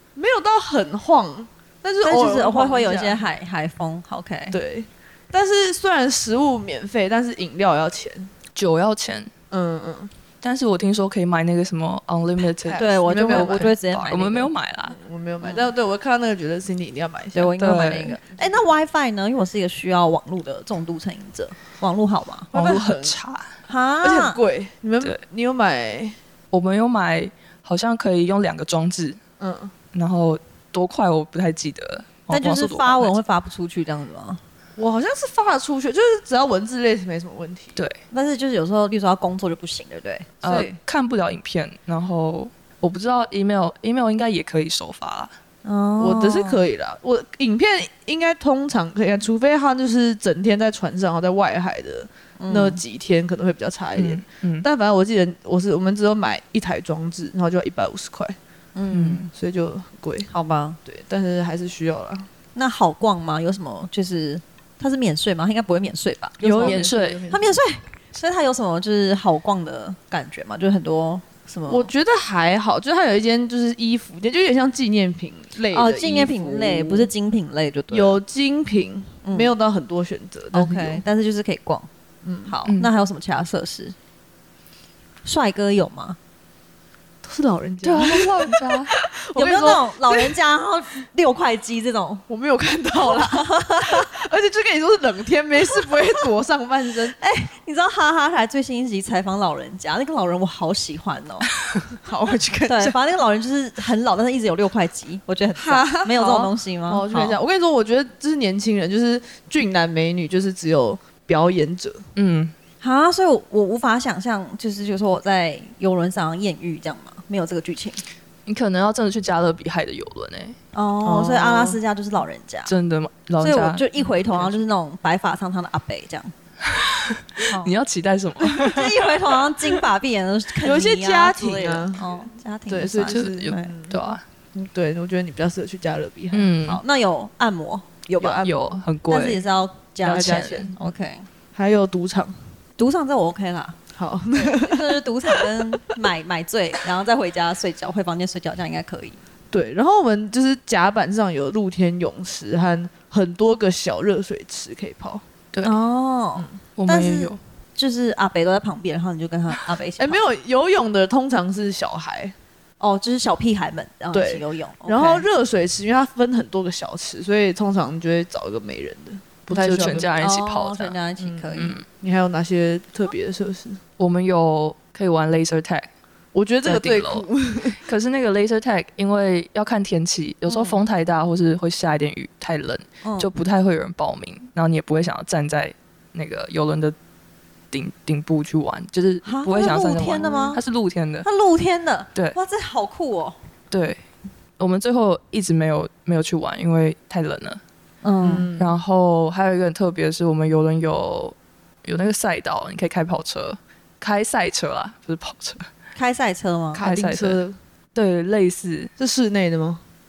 没有到很晃，但是但偶就尔是会晃会有一下些海海风。OK，对。但是虽然食物免费，但是饮料要钱。酒要钱，嗯嗯，但是我听说可以买那个什么 unlimited，对我就你们没会有我买就会直接买那个。我们没有买啦。我没有买，但对我看到那个觉得 Cindy 一定要买一下对，。我应该会买对那个。哎，那 WiFi 呢？因为我是一个需要网络的重度成瘾者，网络好吗？网络很很差，哈，而且很贵。你们对你有买？我们有买，好像可以用两个装置，嗯，然后多快我不太记得了。但就网是速多快发文我会不发不出去这样子吗？我好像是发了出去，就是只要文字类是没什么问题。太记得对，但是就是有时候，例如说要工作就不行，对不对？所呃以，，看不了影片，然后我不知道 email，email 应该也可以首发啦，哦我的是可以啦，我影片应该通常可以看，除非他就是整天在船上，然后在外海的那几天可能会比较差一点。嗯嗯，但反正我记得我是我们只有买一台装置，然后就要一百五十块，嗯，所以就很贵。好吧。对，但是还是需要啦。那好逛吗？有什么就是它是免税吗？它应该不会免税吧？有什么免税它免税，所以它有什么就是好逛的感觉嘛？就是很多什么哦我觉得还好，就是它有一间就是衣服店，就有点像纪念品类的哦衣服纪念品类，不是精品类就对了。有精品，嗯没有到很多选择。但是有 OK，但是就是可以逛。嗯，好，嗯那还有什么其他设施？帅哥有吗？都是老人家。对啊，老人家，有我没有跟你那说，种老人家然后六块肌这种？ 我没有看到啦，而且就跟你说是冷天，没事不会躲上半身。 你知道哈哈台最新一集采访老人家，那个老人我好喜欢哦。好，我去看对一，下。反正那个老人就是很老，但是一直有六块肌，我觉得很赞。没有这种东西吗？哦，我去看一下。啊好我跟你说，我觉得就是年轻人，就是俊男美女，就是只有表演者。 嗯，啊，所以我我无法想象，就是就说我在游轮上艳遇这样嘛，没有这个剧情。你可能要真的去加勒比海的游轮诶，哦，哦所以阿拉斯加就是老人家，欸真的吗？老所以人我家就一回头，然后就是那种白发苍苍的阿北这样。好你要期待 什么？这一回头好像金发碧眼都是肯尼啊有一些家庭啊之类的哦，家庭对，所算以就是是有对对啊，嗯对，我觉得你比较适合去加勒比海。嗯，好，那有按摩有吧？按摩有很但是贵也，是要加要加钱钱。 OK，还有赌场。赌场这我 OK 啦，好，嗯就是赌场跟买 买醉，然后再回家睡觉，回房间睡觉，这样应该可以。对，然后我们就是甲板上有露天泳池和很多个小热水池可以泡。对哦，我但们也是有。就是阿北都在旁边，然后你就跟他阿北一起哎，跑。没有游泳的通常是小孩，哦，就是小屁孩们，然后一对起游泳。然后 OK 热水池因为它分很多个小池，所以通常就会找一个没人的，不太就需要全家人一起泡哦这全样。家一起可以。嗯，你还有哪些特别的设施？我们有可以玩 laser tag，我觉得这个在最顶楼酷。 可是那个 laser tag 因为要看天气，有时候风太大或是会下一点雨，太冷，嗯就不太会有人报名，然后你也不会想要站在那个游轮的顶顶部去玩，就是哈不会想要它站是着露天玩。的吗它？是露天的，它露天的，对哇，这好酷哦。对。我们最后一直没有没有去玩，因为太冷了。嗯，嗯，然后还有一个很特别的是，我们游轮有有那个赛道，你可以开跑车，开赛车啦，不是跑车，开赛车吗？卡丁开赛车车对，类似是室内的吗？